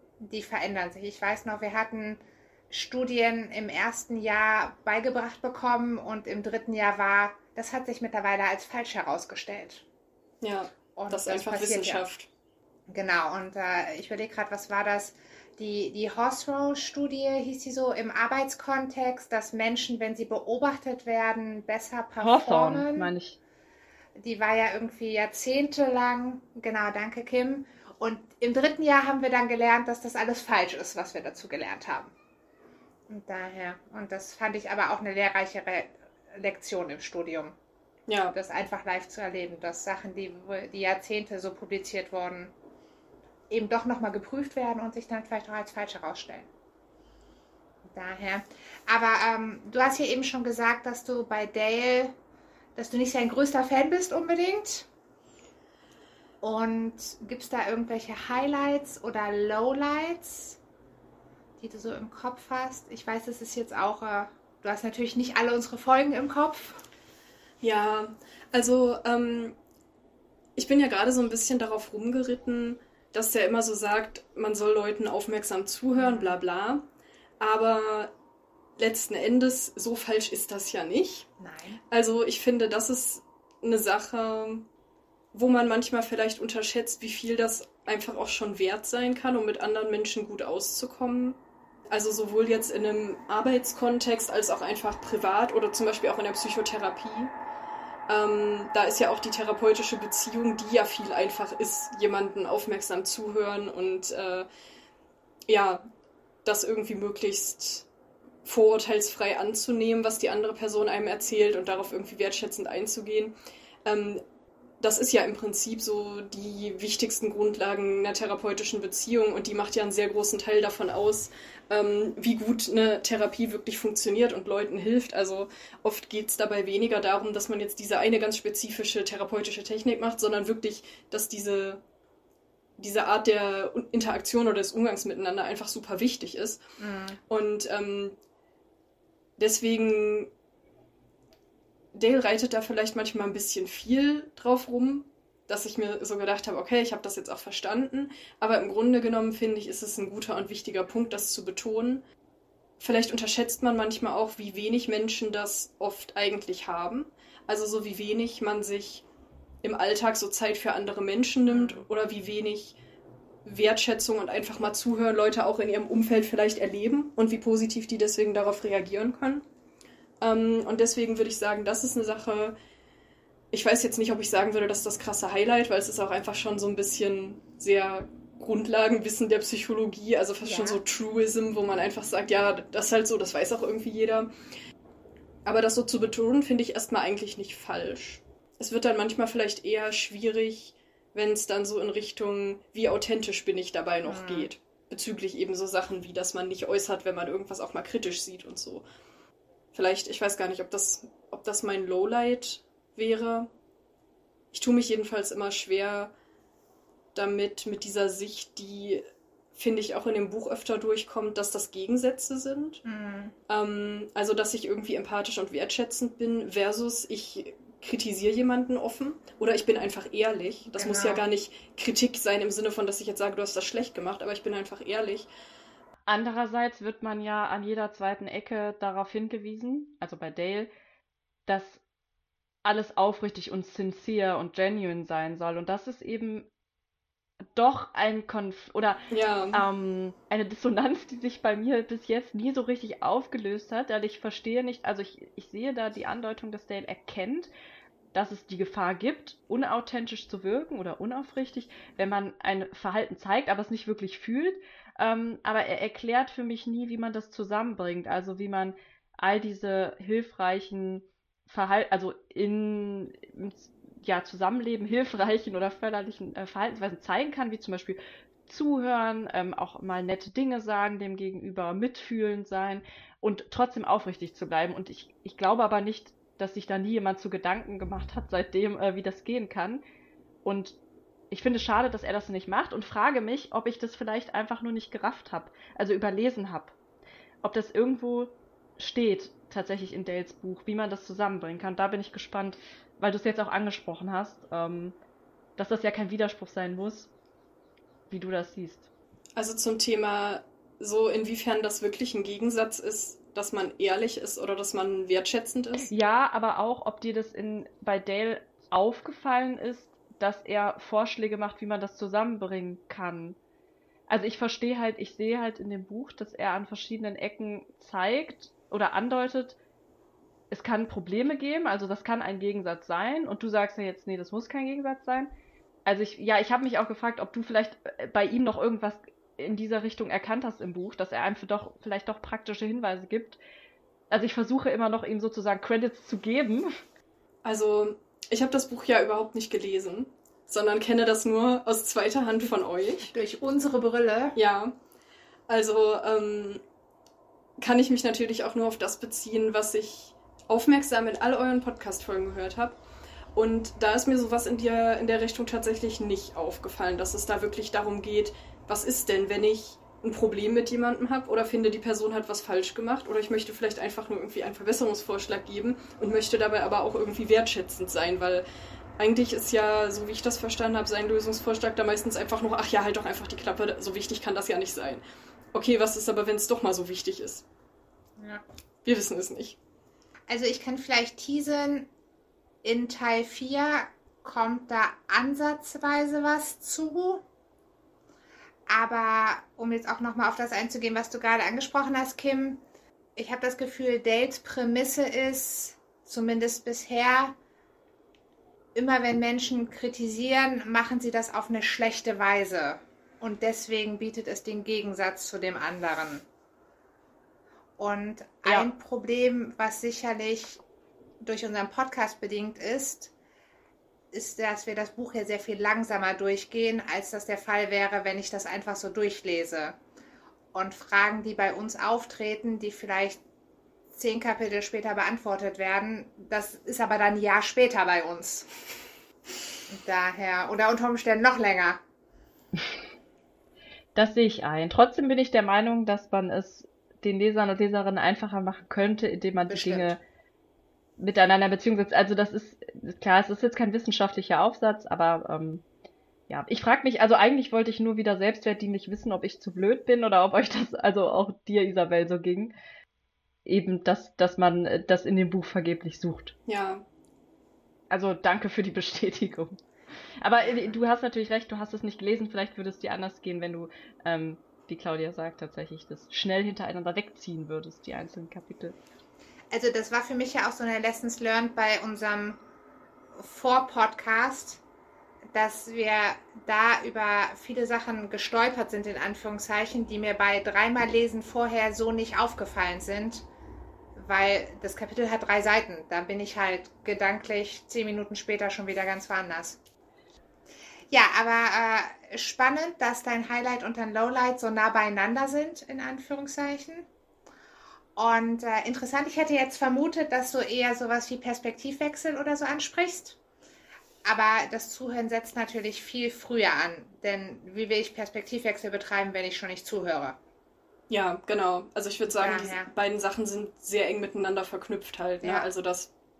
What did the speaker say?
die verändern sich. Ich weiß noch, wir hatten Studien im ersten Jahr beigebracht bekommen und im dritten Jahr war, das hat sich mittlerweile als falsch herausgestellt. Ja, und das ist einfach Wissenschaft. Ja. Genau, und äh, ich überlege gerade, was war das? Die, die Horsrow-Studie hieß sie so im Arbeitskontext, dass Menschen, wenn sie beobachtet werden, besser performen. Hawthorne, meine ich die war ja irgendwie jahrzehntelang, genau, danke Kim. Und im dritten Jahr haben wir dann gelernt, dass das alles falsch ist, was wir dazu gelernt haben. Und daher, und das fand ich aber auch eine lehrreiche Re Lektion im Studium. Ja. Das einfach live zu erleben, dass Sachen, die, die Jahrzehnte so publiziert wurden, eben doch nochmal geprüft werden und sich dann vielleicht auch als falsch herausstellen. Daher. Aber ähm, du hast hier eben schon gesagt, dass du bei Dale dass du nicht sein größter Fan bist unbedingt. Und gibt es da irgendwelche Highlights oder Lowlights, die du so im Kopf hast? Ich weiß, es ist jetzt auch, äh, du hast natürlich nicht alle unsere Folgen im Kopf. Ja, also ähm, ich bin ja gerade so ein bisschen darauf rumgeritten, dass der immer so sagt, man soll Leuten aufmerksam zuhören, bla bla. Aber letzten Endes, so falsch ist das ja nicht. Nein. Also ich finde, das ist eine Sache, wo man manchmal vielleicht unterschätzt, wie viel das einfach auch schon wert sein kann, um mit anderen Menschen gut auszukommen. Also sowohl jetzt in einem Arbeitskontext als auch einfach privat oder zum Beispiel auch in der Psychotherapie. Ähm, da ist ja auch die therapeutische Beziehung, die ja viel einfach ist, jemanden aufmerksam zuhören und äh, ja, das irgendwie möglichst vorurteilsfrei anzunehmen, was die andere Person einem erzählt und darauf irgendwie wertschätzend einzugehen. Ähm, das ist ja im Prinzip so die wichtigsten Grundlagen einer therapeutischen Beziehung und die macht ja einen sehr großen Teil davon aus, ähm, wie gut eine Therapie wirklich funktioniert und Leuten hilft. Also oft geht es dabei weniger darum, dass man jetzt diese eine ganz spezifische therapeutische Technik macht, sondern wirklich, dass diese, diese Art der Interaktion oder des Umgangs miteinander einfach super wichtig ist. Mhm. Und ähm, deswegen Dale reitet da vielleicht manchmal ein bisschen viel drauf rum, dass ich mir so gedacht habe, okay, ich habe das jetzt auch verstanden. Aber im Grunde genommen finde ich, ist es ein guter und wichtiger Punkt, das zu betonen. Vielleicht unterschätzt man manchmal auch, wie wenig Menschen das oft eigentlich haben. Also so wie wenig man sich im Alltag so Zeit für andere Menschen nimmt oder wie wenig Wertschätzung und einfach mal zuhören Leute auch in ihrem Umfeld vielleicht erleben und wie positiv die deswegen darauf reagieren können. Ähm, und deswegen würde ich sagen, das ist eine Sache. Ich weiß jetzt nicht, ob ich sagen würde, das ist das krasse Highlight, weil es ist auch einfach schon so ein bisschen sehr Grundlagenwissen der Psychologie, also fast Ja. schon so Truism, wo man einfach sagt, ja, das ist halt so, das weiß auch irgendwie jeder. Aber das so zu betonen, finde ich erstmal eigentlich nicht falsch. Es wird dann manchmal vielleicht eher schwierig, wenn es dann so in Richtung, wie authentisch bin ich dabei noch Mhm. geht. Bezüglich eben so Sachen wie, dass man nicht äußert, wenn man irgendwas auch mal kritisch sieht und so. Vielleicht, ich weiß gar nicht, ob das, ob das mein Lowlight wäre. Ich tue mich jedenfalls immer schwer damit, mit dieser Sicht, die, finde ich, auch in dem Buch öfter durchkommt, dass das Gegensätze sind. Mhm. Ähm, also, dass ich irgendwie empathisch und wertschätzend bin, versus ich kritisiere jemanden offen oder ich bin einfach ehrlich. Das muss Genau. ja gar nicht Kritik sein im Sinne von, dass ich jetzt sage, du hast das schlecht gemacht, aber ich bin einfach ehrlich. Andererseits wird man ja an jeder zweiten Ecke darauf hingewiesen, also bei Dale, dass alles aufrichtig und sincere und genuine sein soll. Und das ist eben doch ein Konf oder Ja, ähm, eine Dissonanz, die sich bei mir bis jetzt nie so richtig aufgelöst hat, weil ich verstehe nicht, also ich, ich sehe da die Andeutung, dass Dale erkennt, dass es die Gefahr gibt, unauthentisch zu wirken oder unaufrichtig, wenn man ein Verhalten zeigt, aber es nicht wirklich fühlt. Ähm, aber er erklärt für mich nie, wie man das zusammenbringt, also wie man all diese hilfreichen Verhalten, also in, im ja, Zusammenleben hilfreichen oder förderlichen äh, Verhaltensweisen zeigen kann, wie zum Beispiel zuhören, ähm, auch mal nette Dinge sagen dem Gegenüber, mitfühlend sein und trotzdem aufrichtig zu bleiben. Und ich, ich glaube aber nicht, dass sich da nie jemand zu Gedanken gemacht hat seitdem, äh, wie das gehen kann. Und ich finde es schade, dass er das nicht macht und frage mich, ob ich das vielleicht einfach nur nicht gerafft habe, also überlesen habe. Ob das irgendwo steht, tatsächlich in Dales Buch, wie man das zusammenbringen kann. Da bin ich gespannt, weil du es jetzt auch angesprochen hast, ähm, dass das ja kein Widerspruch sein muss, wie du das siehst. also zum Thema so, inwiefern das wirklich ein Gegensatz ist, dass man ehrlich ist oder dass man wertschätzend ist. Ja, aber auch, ob dir das in, bei Dale aufgefallen ist, dass er Vorschläge macht, wie man das zusammenbringen kann. Also ich verstehe halt, ich sehe halt in dem Buch, dass er an verschiedenen Ecken zeigt oder andeutet, es kann Probleme geben, also das kann ein Gegensatz sein und du sagst ja jetzt, nee, das muss kein Gegensatz sein. Also ich, ja, ich habe mich auch gefragt, ob du vielleicht äh, bei ihm noch irgendwas in dieser Richtung erkannt hast im Buch, dass er einem doch, vielleicht doch praktische Hinweise gibt. Also ich versuche immer noch ihm sozusagen Credits zu geben. Also, ich habe das Buch ja überhaupt nicht gelesen, sondern kenne das nur aus zweiter Hand von euch. Durch unsere Brille. Ja, also ähm, kann ich mich natürlich auch nur auf das beziehen, was ich aufmerksam in all euren Podcast-Folgen gehört habe. Und da ist mir sowas in der, in der Richtung tatsächlich nicht aufgefallen, dass es da wirklich darum geht, was ist denn, wenn ich ein Problem mit jemandem habe oder finde, die Person hat was falsch gemacht oder ich möchte vielleicht einfach nur irgendwie einen Verbesserungsvorschlag geben und möchte dabei aber auch irgendwie wertschätzend sein, weil eigentlich ist ja, so wie ich das verstanden habe, sein Lösungsvorschlag da meistens einfach nur, ach ja, halt doch einfach die Klappe, so wichtig kann das ja nicht sein. Okay, was ist aber, wenn es doch mal so wichtig ist? Ja. Wir wissen es nicht. Also ich kann vielleicht teasen, in Teil 4 kommt da ansatzweise was zu. Aber um jetzt auch nochmal auf das einzugehen, was du gerade angesprochen hast, Kim, ich habe das Gefühl, Dales Prämisse ist, zumindest bisher, immer wenn Menschen kritisieren, machen sie das auf eine schlechte Weise. Und deswegen bietet es den Gegensatz zu dem anderen. Und Ja. ein Problem, was sicherlich durch unseren Podcast bedingt ist, ist, dass wir das Buch ja sehr viel langsamer durchgehen, als das der Fall wäre, wenn ich das einfach so durchlese. Und Fragen, die bei uns auftreten, die vielleicht zehn Kapitel später beantwortet werden, das ist aber dann ein Jahr später bei uns. Daher, oder unter Umständen noch länger. Das sehe ich ein. Trotzdem bin ich der Meinung, dass man es den Lesern und Leserinnen einfacher machen könnte, indem man Bestimmt. die Dinge miteinander in Beziehung setzt. Also das ist klar, es ist jetzt kein wissenschaftlicher Aufsatz, aber ähm, ja, ich frage mich, also eigentlich wollte ich nur wieder selbstwertdienlich wissen, ob ich zu blöd bin oder ob euch das, also auch dir, Isabel, so ging. Eben, dass, dass man äh, das in dem Buch vergeblich sucht. Ja, Also danke für die Bestätigung. Aber äh, du hast natürlich recht, du hast es nicht gelesen, vielleicht würde es dir anders gehen, wenn du, ähm, wie Claudia sagt, tatsächlich das schnell hintereinander wegziehen würdest, die einzelnen Kapitel. Also das war für mich ja auch so eine Lessons learned bei unserem Vorpodcast, dass wir da über viele Sachen gestolpert sind, in Anführungszeichen, die mir bei dreimal Lesen vorher so nicht aufgefallen sind, weil das Kapitel hat drei Seiten. Da bin ich halt gedanklich zehn Minuten später schon wieder ganz woanders. Ja, aber äh, spannend, dass dein Highlight und dein Lowlight so nah beieinander sind, in Anführungszeichen. Und äh, interessant, ich hätte jetzt vermutet, dass du eher sowas wie Perspektivwechsel oder so ansprichst. Aber das Zuhören setzt natürlich viel früher an. Denn wie will ich Perspektivwechsel betreiben, wenn ich schon nicht zuhöre? ja, genau. Also ich würde sagen, Ja, ja. beiden Sachen sind sehr eng miteinander verknüpft halt. Ne? Ja. Also das